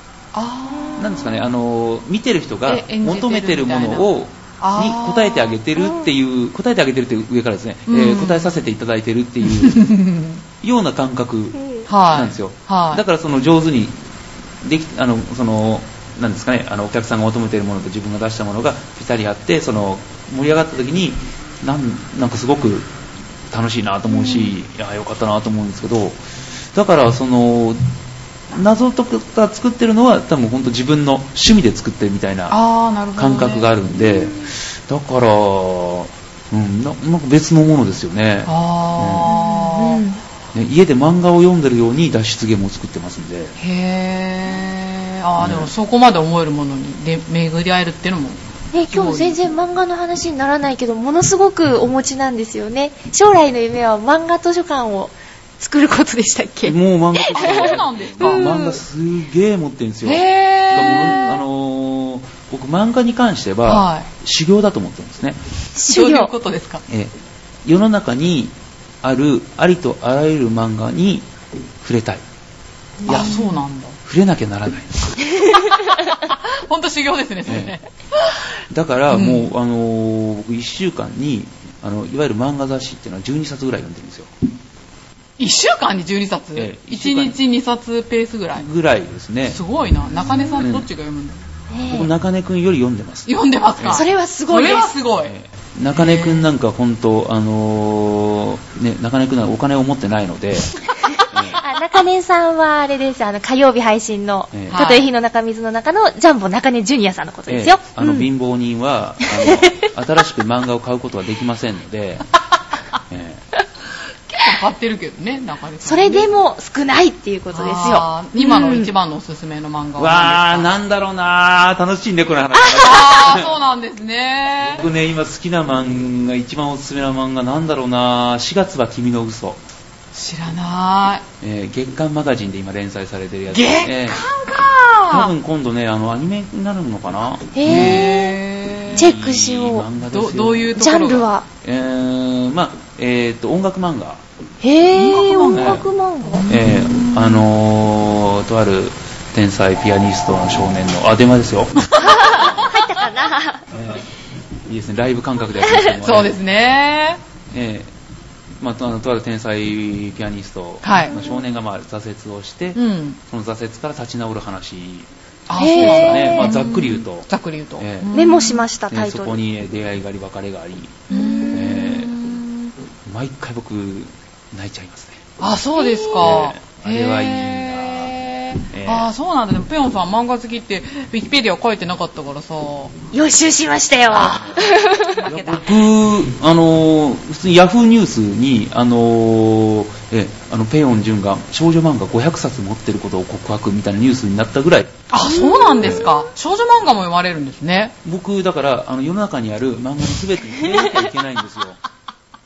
あなんですかね、あの、見てる人がえ演じてる求めてるもみたいなのを、にあー答えて あげてるっていう、答えてあげてるっていう上からですね、えーうん答えさせていただいてるっていうー。ような感覚ーはい。なんですよ。はい。だからその上手にできあのそのなんですかねあのお客さんが求めているものと自分が出したものがぴったり合ってその盛り上がった時になんなんかすごく楽しいなと思うし、いや良かったなと思うんですけどだからその謎を解くた作ってるのは多分本当自分の趣味で作ってるみたいなあー、なるほど、ね。感覚があるんで、だから、うん、ななんか別のものですよねあー。うんね家で漫画を読んでるように脱出ゲームを作ってますんで。へああでもそこまで思えるものにで巡り合えるっていうのもえ今日も全然漫画の話にならないけどものすごくお持ちなんですよね将来の夢は漫画図書館を作ることでしたっ けもう漫画とかそうなんですか漫画すげえ持ってるんですよ。だからもうあのー僕漫画に関してはは修行だと思ってるんですね。どういうことですかえー世の中にあるありとあらゆる漫画に触れたい。いやあそうなんだ触れなきゃならない。本当修行ですねそれね、だからもう、あのー僕1週間にあのいわゆる漫画雑誌っていうのは12冊ぐらい読んでるんですよ。 1週間に12冊、ええ1日2冊ペースぐらい、ぐらいですね。すごいな中根さんどっちが読むんだ、僕中根くんより読んでます。読んでますかそれはすごいでそれはすすごい、中根くんなんか本当、あのーね、中根くんはお金を持ってない ので、あ中根さんはあれですあの火曜日配信のええ「たとえ火の中水の中」のジャンボ中根ジュニアさんのことですよ、あのうん貧乏人は、あ の新しく漫画を買うことはできませんので、え結構買ってるけどね中根さんそれでも少ないっていうことですよあー今の一番のおすすめの漫え画わは何でー、すかなんだろうなー、楽しいね、この話。あーそうなんですね僕ね、今好きな漫画、一番おすすめな漫画、なんだろうなー、4月は君の嘘。知らなえー月刊マガジンで今連載されてるやつ。月刊えいーか多分今度ね、あの、アニメになるのかなへへえチェックしよういい漫画ーですよどどういうとジこャろンがルはえー、まあ、えーっと、音楽漫画。へえ音音楽楽漫画えー、あのー、とある天才ピアニストの少年の、あ、電話ですよ。入ったかな、えーいいですね、ライブ感覚でやってますね そうです。ねえー、まあ、とあのとある天才ピアニスト、はいまあ少年がまあ挫折をして、うんその挫折から立ち直る話ですあへそうーなんだかね、まあ、ざっくり言うと、ざっくり言うと、えうんメモしましたタね、イそトこル、にえー出会いがあり別れがあり、うえーんー、毎回僕、泣いちゃいますね。あそうですか、えーあれはいいなへーえーあーそうなんだでもペヨンさん漫画好きってウィキペディア書いてなかったからさ予習しましたよ負けた僕、あのー普通にヤフーニュースに、あのーえあのペヨンジュンが少女漫画500冊持ってることを告白みたいなニュースになったぐらい、あそうなんですか少女漫画も読まれるんですね僕、だからあの世の中にある漫画の全てに触れなきゃいけないんですよ。う